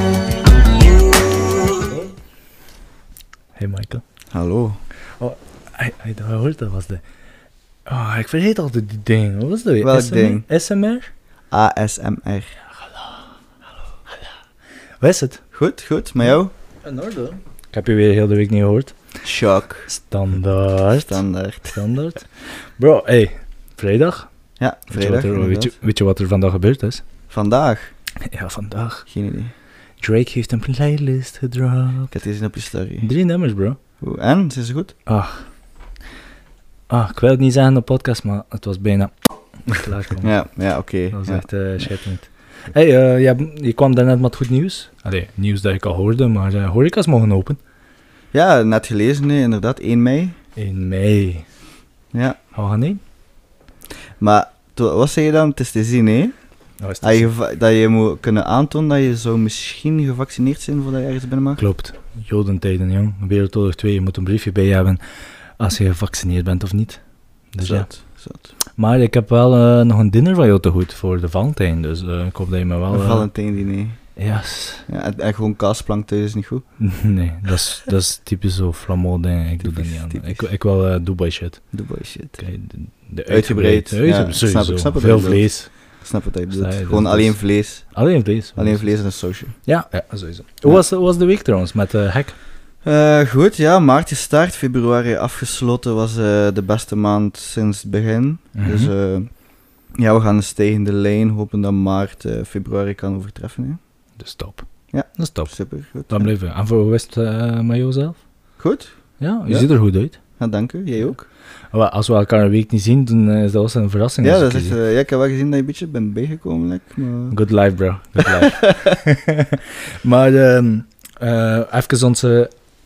Hey Michael. Hallo. Oh, hij, hij, hij hoort dat was de. Oh, ik vergeet altijd die ding. Wat was dat? weer? Welk SMR? ding? SMR? ASMR. Wat is het? Goed, goed. Met jou? Een orde. Ik heb je weer heel de week niet gehoord. Shock. Standaard. Standaard. Standaard. Bro, hey, vrijdag. Ja, Weet je, wat vrijdag. er, weet, je, inderdaad. weet je wat er vandaag gebeurd is? Vandaag. Ja, vandaag. Geen idee. Drake heeft een playlist gedropt. Ik had deze op je story. Drie nummers, bro. Hoe- En? Zijn ze goed? Ach. Ah, ik wil het niet zeggen op podcast, maar het was bijna. Klaarkomen. Ja, ja, oké. Dat is Ja. echt eh schitterend. Hey, eh, je, hebt- je kwam daarnet met goed nieuws. Allee, nieuws dat ik al hoorde, maar eh, horeca's mogen open. Ja, net gelezen, nee, inderdaad. 1 mei. In mei. Ja. Gaan we gaan heen? Maar to- wat zei je dan? Het is te zien, hè? Nou, is het Dat Ah, je, geva- dat je moet kunnen aantonen dat je zou misschien gevaccineerd zijn voordat je ergens binnen mag. Klopt. Jodentijden, jong. Wereldoorlog 2, je moet een briefje bij je hebben als je gevaccineerd bent of niet. Dus ja. Zot, zot. Maar ik heb wel eh, nog een dinner van jou te goed voor de Valentijn, dus eh, ik hoop dat je me wel... Een eh, Valentijn-diner. yes. Ja, en, en gewoon kaasplank thuis is niet goed. nee, dat is, dat is typisch zo flamand ding. Ik doe dat Typisch, niet aan. Ik, typisch. ik wil eh, Dubai shit. Dubai shit. Oké, de, de Uitgebreid, uitgebreid. ja, uitgebreid, snap ik, sowieso. snap ik Veel inderdaad. vlees. Snap wat hij Sta bedoelt. je, dus- Gewoon dat alleen is- vlees. Alleen vlees. Alleen vlees en een sausje. Ja, ja sowieso. Hoe was, hoe was de week trouwens met eh Hek? Eh, goed, ja, maart gestart, februari afgesloten was eh, de beste maand sinds het begin. Mhm. Dus eh, ja, we gaan een stijgende lijn, hopen dat maart eh, februari kan overtreffen. Hè. Dus top. Ja. Dat is top. Super, goed. Dan blijven we. En voor hoe is het eh, met jouzelf? Goed, Ja, je Ja. ziet er goed uit. ja, dank u. Jij ook? Wel, als we elkaar een week niet zien, dan eh, is dat wel een verrassing. Ja, als dat ik is echt, je eh, ja, ik heb wel gezien dat je een beetje bent bijgekomen. Like, maar... zie. Good life, bro. Good life. Eh. maar ehm, eh, even onze...